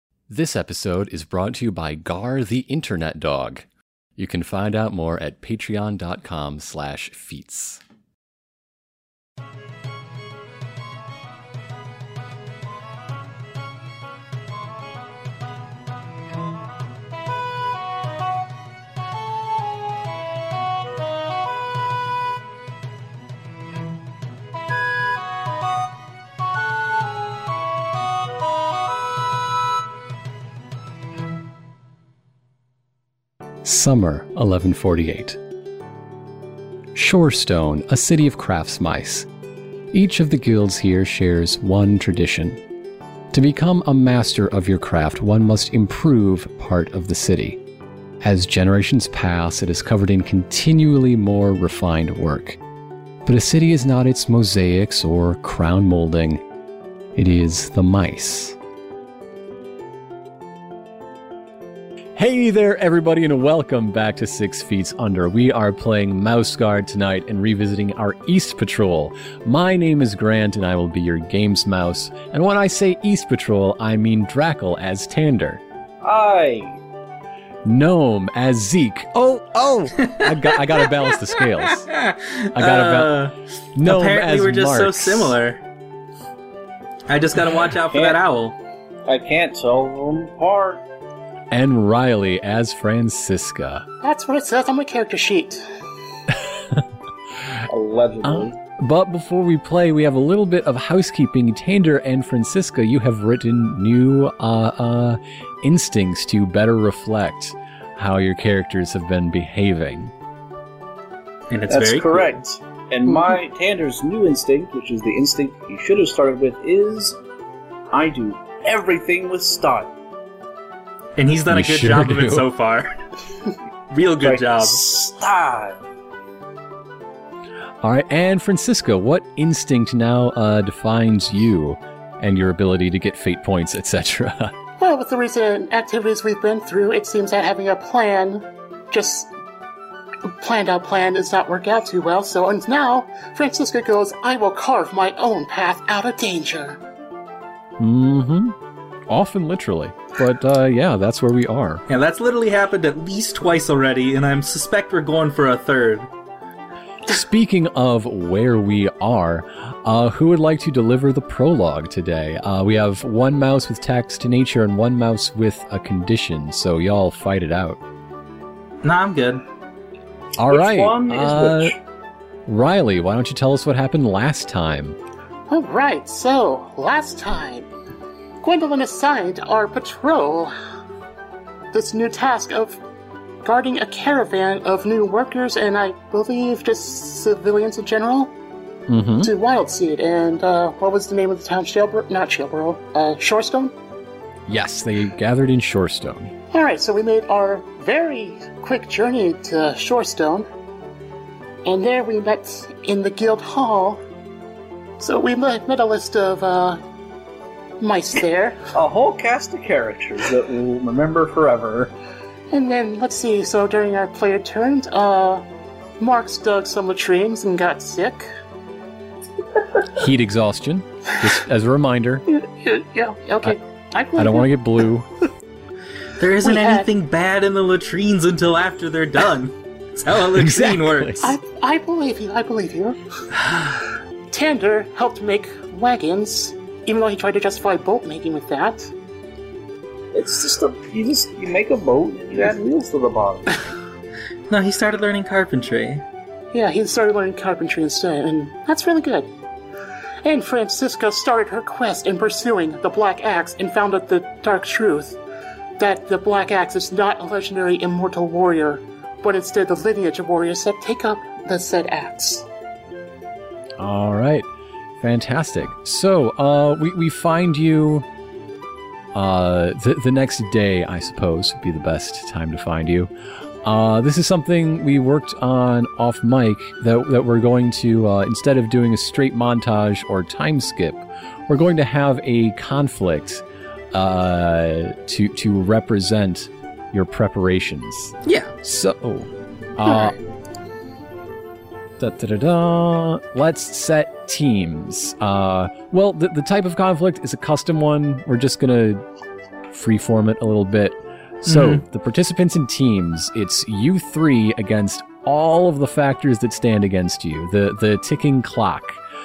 This episode is brought to you by Gar the Internet Dog. You can find out more at patreon.com slash feats. Summer 1148. Shorestone, a city of craftsmice. Each of the guilds here shares one tradition. To become a master of your craft, one must improve part of the city. As generations pass, it is covered in continually more refined work. But a city is not its mosaics or crown molding, it is the mice. Hey there, everybody, and welcome back to Six Feet Under. We are playing Mouse Guard tonight and revisiting our East Patrol. My name is Grant, and I will be your games mouse. And when I say East Patrol, I mean Drackle as Tander, Hi. Gnome as Zeke. Oh, oh! I got, I got to balance the scales. I got a Gnome Uh, apparently as we're just so Marks. similar. I just gotta watch out for that owl. I can't tell them apart. And Riley as Francisca. That's what it says on my character sheet. Allegedly. Um, Oh, But before we play, we have a little bit of housekeeping. Tander and Francisca, you have written new uh, uh, instincts to better reflect how your characters have been behaving. And it's That's very cool. correct. And my Tander's new instinct, which is the instinct you should have started with, is I do everything with style. And he's done You a good sure job of do. it so far. Real good Like, job. Style. All right, and Francisca, what instinct now uh, defines you and your ability to get fate points, etc.? Well, with the recent activities we've been through, it seems that having a plan, just a planned out plan, does not work out too well. So and now, Francisco goes, I will carve my own path out of danger. mm-hmm. Often literally. But uh, yeah, that's where we are. Yeah, that's literally happened at least twice already, and I am suspect we're going for a third. Speaking of where we are, uh, who would like to deliver the prologue today? Uh, we have one mouse with tax to nature and one mouse with a condition, so y'all fight it out. Nah, I'm good. All which right, One is uh, which? Riley, why don't you tell us what happened last time? Alright, so, last time, Gwendolyn assigned our patrol this new task of guarding a caravan of new workers and I believe just civilians in general. Mm-hmm. to Wild Seed, and uh, what was the name of the town? Shaleboro? Not Shaleboro. Uh, Shorestone? Yes, they gathered in Shorestone. Alright, so we made our very quick journey to Shorestone, and there we met in the Guild Hall. So we met, met a list of uh, mice there, A whole cast of characters that we'll remember forever. and then let's see, so during our player turns, uh, Marks dug some latrines and got sick. Heat exhaustion. Just as a reminder, Yeah, okay. I, I don't want to get blue. There isn't We had- anything bad in the latrines until after they're done. That's how a latrine Exactly. works. I, I believe you. I believe you. Tander helped make wagons, even though he tried to justify boat making with that. It's just a you just you make a boat and you add wheels to the bottom. No, he started learning carpentry. Yeah, he started learning carpentry instead, and that's really good. And Francisca started her quest in pursuing the Black Axe and found out the dark truth that the Black Axe is not a legendary immortal warrior, but instead the lineage of warriors that take up the said axe. All right. Fantastic. So, uh, we, we find you uh, the, the next day, I suppose, would be the best time to find you. Uh, this is something we worked on off mic that, that we're going to, uh, instead of doing a straight montage or time skip, we're going to have a conflict uh, to, to represent your preparations. Yeah. So, uh, Alright. Da, da, da, da. Let's set teams. Uh, well, the, the type of conflict is a custom one. We're just going to freeform it a little bit. So, the participants in teams, it's you three against all of the factors that stand against you the, the ticking clock,